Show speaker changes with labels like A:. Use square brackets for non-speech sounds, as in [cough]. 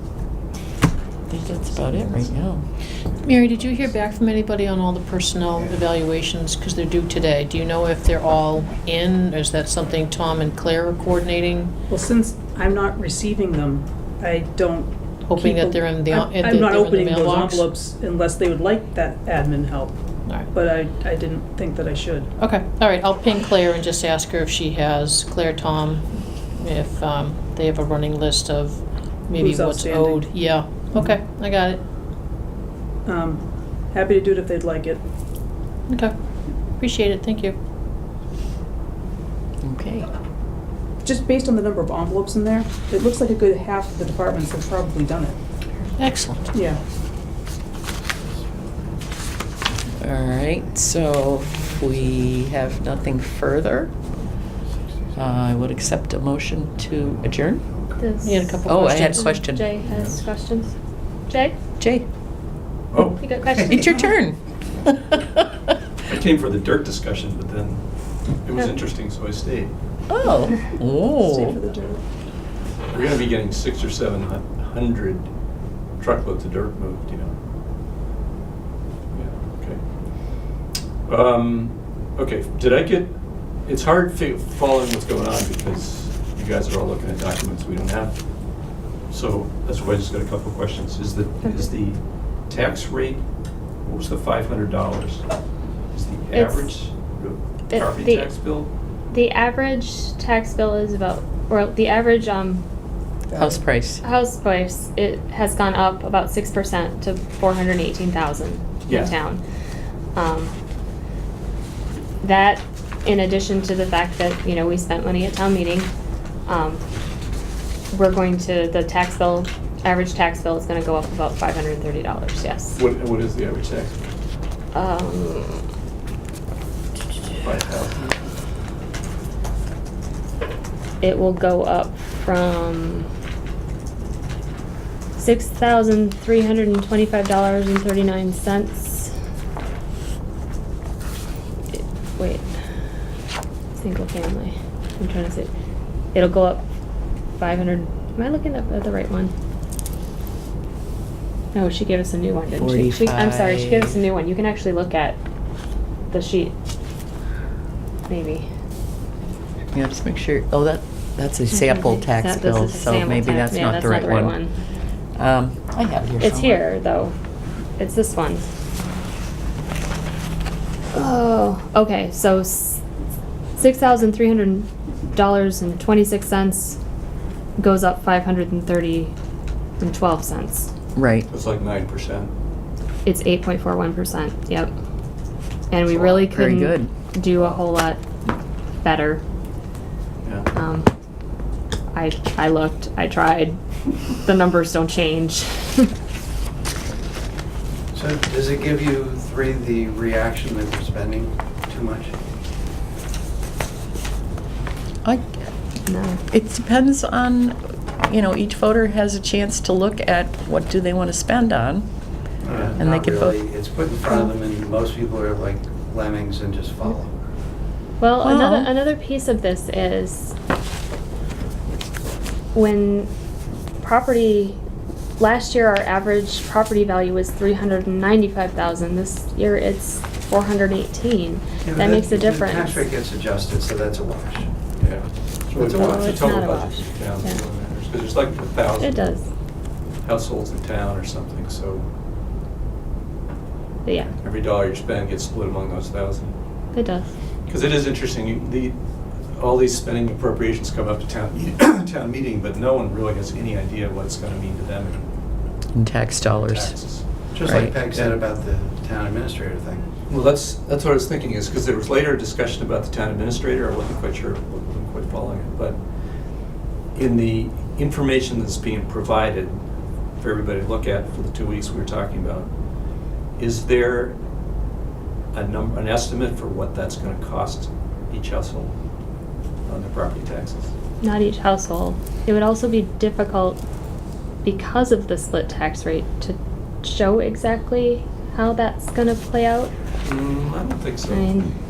A: about it right now.
B: Mary, did you hear back from anybody on all the personnel evaluations? Because they're due today. Do you know if they're all in? Or is that something Tom and Claire are coordinating?
C: Well, since I'm not receiving them, I don't.
B: Hoping
C: keep
B: that they're in the-
C: I'm-
B: that
C: I'm not
B: they're in the
C: opening those
B: mailbox?
C: envelopes unless they would like that admin help,
B: All right.
C: but I, I didn't think that I should.
B: Okay, all right, I'll ping Claire and just ask her if she has, Claire, Tom, if um, they have a running list of maybe
C: Who's
B: what's
C: outstanding.
B: owed. Yeah, okay, I got it.
C: Um, Happy to do it if they'd like it.
B: Okay, appreciate it, thank you.
A: Okay.
C: Just based on the number of envelopes in there, it looks like a good half of the departments have probably done it.
B: Excellent.
C: Yeah.
A: All right, so if we have nothing further, uh, I would accept a motion to adjourn.
D: Does-
B: You had a couple
A: Oh, I had a
B: questions.
A: question.
D: Jay has questions. Jay,
A: Jay,
E: Oh.
D: you got questions?
A: it's your turn. [laughs]
E: I came for the dirt discussion, but then it was
D: Yeah.
E: interesting, so I stayed.
A: Oh,
C: Stay for
A: oh.
C: the dirt.
E: We're gonna be getting six or seven hu- hundred truckloads of dirt moved, you know? Yeah, okay. Um, okay, did I get, it's hard fi- following what's going on because you guys are all looking at documents we don't have. So that's why I just got a couple of questions. Is the, is the tax rate, what was the five hundred dollars? Is the
D: It's-
E: average
D: the-
E: property
D: the-
E: tax bill?
D: The average tax bill is about, or the average um,
A: House price.
D: house price, it has gone up about six percent to four hundred and eighteen thousand
E: Yeah.
D: in town. Um, That, in addition to the fact that, you know, we spent money at town meeting, um, we're going to, the tax bill, average tax bill is gonna go up about five hundred and thirty dollars, yes.
E: What, what is the average tax?
D: Um,
E: Five thousand?
D: it will go up from six thousand three hundred and twenty-five dollars and thirty-nine cents. Wait, single family, I'm trying to say, it'll go up five hundred, am I looking up at the right one? No, she gave us a new one, didn't she? She- I'm sorry, she gave us a new one, you can actually look at the sheet, maybe.
A: Yeah, just make sure, oh, that, that's a sample tax
D: Mhm. That- this is
A: bill,
D: a
A: so
D: sample
A: maybe
D: tax-
A: that's
D: yeah,
A: not the right one. Um, I have it here
D: It's
A: somewhere.
D: here, though. It's this one. Oh, okay, so six thousand three hundred dollars and twenty-six cents goes up five hundred and thirty and twelve cents.
A: Right.
E: It's like nine percent.
D: It's eight point four one percent, yep. And we
E: Wow,
D: really
A: very
D: couldn't do a whole lot better.
E: Yeah.
D: Um, I, I looked, I tried, the numbers don't change. [laughs]
F: So does it give you three the reaction that we're spending too much?
A: I,
D: No.
A: It depends on, you know, each voter has a chance to look at what do they want to spend on.
F: Uh,
A: And they
F: not
A: could vote-
F: really. It's put in front of them and most people are like lemmings and just follow.
D: Well,
A: Well-
D: another another piece of this is when property last year our average property value was 395,000. This year it's 418.
F: Yeah, but
D: that makes a
F: The
D: difference.
F: tax rate gets adjusted, so that's a wash.
E: Yeah. It's really
F: It's a
E: tough.
F: wash.
E: The
F: It's
E: total
D: not a
E: budget
D: wash.
E: for towns
D: Yeah.
E: is what matters, 'cause there's like a
D: It
E: thousand
D: does.
E: households in town or something, so
D: But yeah,
E: every dollar you spend gets split among those thousand.
D: it does.
E: Because it is interesting, you- the, all these spending appropriations come up to town, [coughs] town meeting, but no one really has any idea what it's gonna mean to them in
A: In tax dollars.
E: taxes.
F: Just like
A: Right.
F: Peg said about the town administrator thing.
E: Well, that's, that's what I was thinking, is because there was later a discussion about the town administrator, I wasn't quite sure, wasn't quite following it, but in the information that's being provided for everybody to look at for the two weeks we were talking about, is there a number, an estimate for what that's gonna cost each household on their property taxes?
D: Not each household. It would also be difficult because of the split tax rate to show exactly how that's going to play out.
E: Mm, I don't think
D: I mean,
E: so,